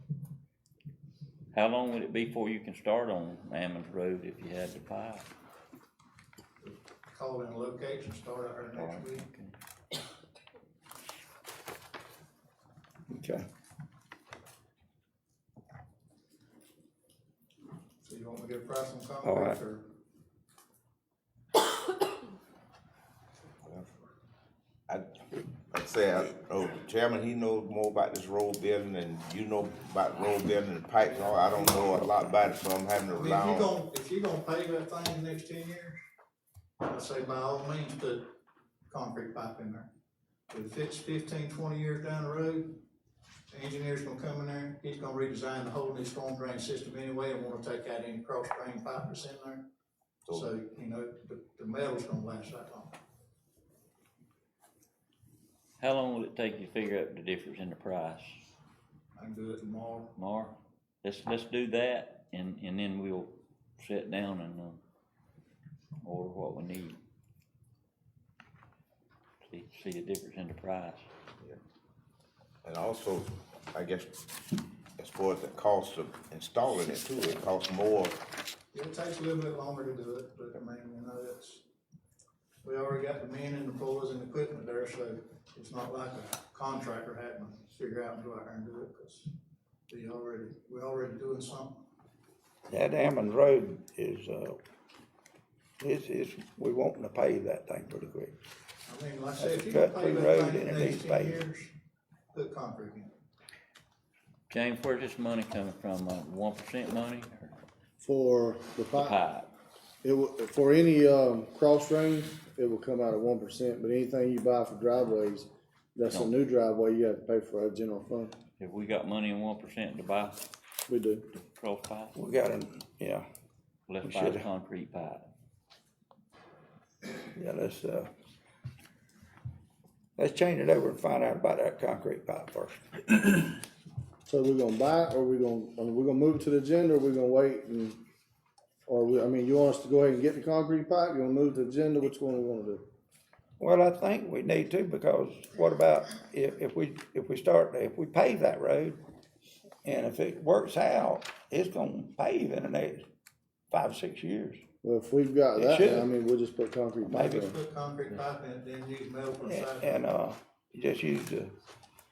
How long would it be before you can start on Ammons Road if you had the pipe? Call in location, start out here All next right, week. okay. okay. So you want me to get a price on All right. concrete or? I, I'd say, I, oh, the chairman, he knows more about this road building and you know about road building and pipes, and all. I don't know a lot about it, so I'm having to I mean, rely if on. you're gonna, if you're gonna pave that thing in the next ten years, I'd say by all means, put concrete pipe in there. But if it's fifteen, twenty years down the road, the engineer's gonna come in there, he's gonna redesign the whole new storm drain system anyway, and wanna take out any cross drain pipe that's in there. So- So, you know, the, the metal's gonna last that long. How long will it take you to figure out the difference in the price, I can do it tomorrow, Mar? Let's, let's do that and, and then we'll sit down and, um, order what we need. See, see the difference in the price. And also, I guess, as far as the cost of installing it too, it costs more. it takes a little bit longer to do it, but I mean, you know, it's, we already got the men and the boys and the equipment there, so it's not like a contractor having to figure out and go out there and do it, cause we already, we already doing something. That Hammond Road is, uh, it's, it's, we wanting to pave that thing pretty quick. I mean, like I said, if you That's a can pay cut-through road that thing in and the it next needs ten paving. years, put concrete in. James, where's this money coming from? Uh, one percent money or For the the pipe, pipe? it will, for any, um, cross drains, it will come out at one percent, but anything you buy for driveways, that's a new driveway, you have to pay for our general fund. Have we got money in one percent to buy We do. cross pipe? We got an, yeah, Let's We buy the should. concrete pipe. yeah, let's, uh, let's change it over and find out about that concrete pipe first. So we're gonna buy it, or we're gonna, I mean, we're gonna move it to the agenda, or we're gonna wait and, or we, I mean, you want us to go ahead and get the concrete pipe, you wanna move to the agenda, which one we wanna do? Well, I think we need to, because what about if, if we, if we start, if we pave that road, and if it works out, it's gonna pave in the next five, six years. Well, if we've got It that, should. then, I mean, we'll just put concrete pipe Maybe. in. Put concrete pipe in, it, then use metal for the And, siding. and, uh, you just use the,